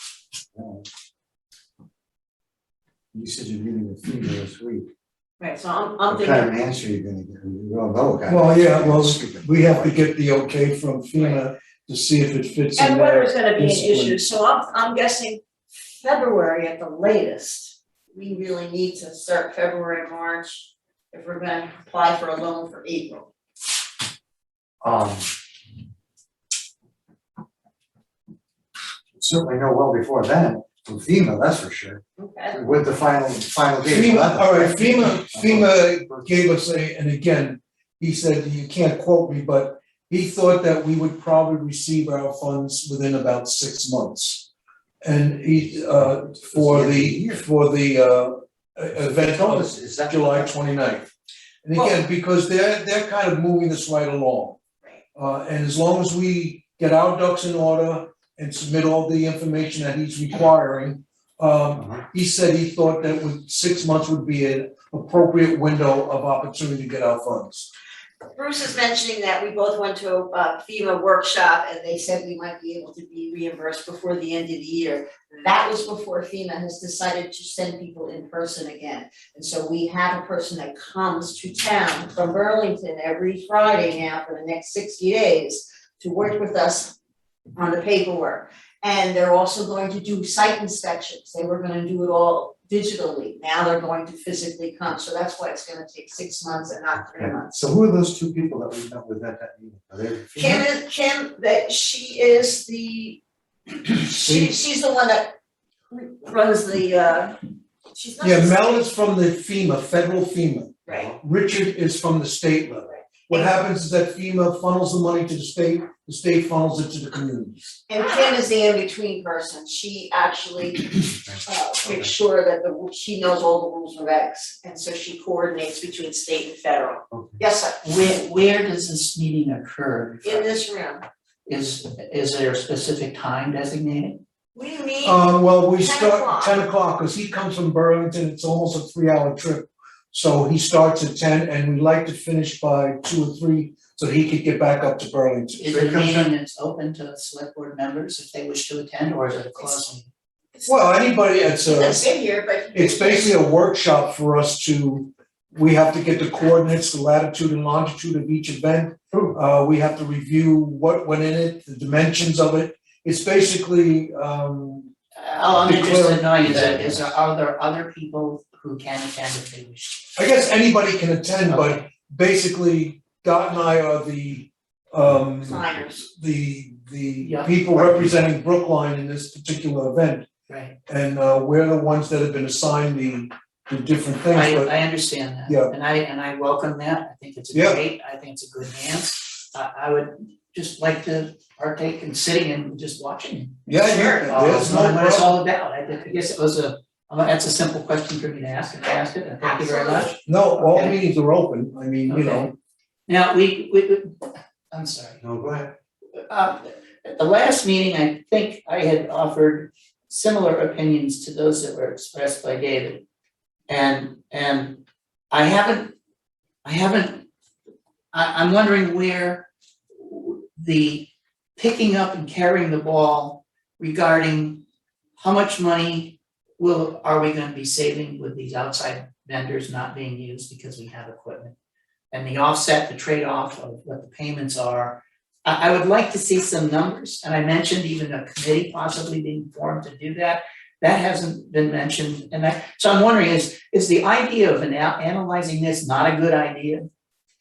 You said you're meeting with FEMA this week. Right, so I'm, I'm What kind thinking, of answer are you gonna get? We all know what kind of Well, yeah, answer. well, We have to get the okay from FEMA to see if it fits in and there. weather's gonna be an this one. issue, so I'm, I'm guessing February at the latest. We really need to start February, March, if we're gonna apply for a loan for April. Um. Certainly know well before then, from FEMA, that's for sure, Okay. with the final, final date. FEMA, all right, FEMA, FEMA gave us a, and again, he said, you can't quote me, but he thought that we would probably receive our funds within about six months. And he, uh, for the, for the, uh, e- event Told of us, is that July 29th, And again, because they're, they're kind of moving this right along. Right. Uh, and as long as we get our ducks in order and submit all the information that he's requiring, um, Uh-huh. he said he thought that would, six months would be an appropriate window of opportunity to get our funds. Bruce is mentioning that we both went to a FEMA workshop and they said we might be able to be reimbursed before the end of the year. That was before FEMA has decided to send people in person again. And so we have a person that comes to town from Burlington every Friday now for the next sixty days to work with us on the paperwork. And they're also going to do site inspections. They were gonna do it all digitally. Now they're going to physically come. So that's why it's gonna take six months and not three Yeah, months. so who are those two people that we met with at that meeting? Are they Kim FEMA? is, Kim, that she is the, she, she's the one that runs the, uh, she's not. Yeah, the Mel state, is from the FEMA, federal FEMA. Right, Richard is from the state level. What happens is that FEMA funnels the money to the state, the state funnels it to the communities. and Kim is the in-between person, she actually, uh, Okay. makes sure that the, ru- she knows all the rules and regs, and so she coordinates between state and federal. Okay. Yes, sir, Where, where does this meeting occur? in this room, Is, is there a specific time designated? what do you mean? Uh, well, we 10 start o'clock. ten o'clock, cause he comes from Burlington, it's almost a three hour trip. So he starts at ten and we like to finish by two or three, so he could get back up to Burlington. Is They the come meeting that's open to select board members if they wish to attend, or is it a closed meeting? Well, anybody, it's a. That's in here, but. it's basically a workshop for us to, we have to get the coordinates, the latitude and longitude of each event. Uh, we have to review what went in it, the dimensions of it. It's basically, um, All I'm interested in knowing is, Declare- is there, are there other people who can attend if they wish? I guess anybody can attend, but Okay. basically Dot and I are the, um, Signers. the, the Yeah. people representing Brookline in this particular event. Right, And, uh, we're the ones that have been assigned the, the different things, I, but I understand that. Yeah. And I, and I welcome that, I think it's Yeah. a great, I think it's a good dance. I, I would just like to partake in sitting and just watching. yeah, Sure. yeah, Uh, there's no what- what it's problem. all about, I I guess it was a, uh, that's a simple question for me to ask, and I asked it, and thank you very much. No, all Okay. meetings are open, I mean, you know, Okay. Now, we, we, we- I'm sorry, No, go ahead. uh, at the last meeting, I think I had offered similar opinions to those that were expressed by David. And, and I haven't, I haven't, I, I'm wondering where the picking up and carrying the ball regarding how much money will, are we gonna be saving with these outside vendors not being used because we have equipment? And the offset, the trade-off of what the payments are. I, I would like to see some numbers, and I mentioned even a committee possibly being formed to do that. That hasn't been mentioned, and I, so I'm wondering, is, is the idea of an- analyzing this not a good idea?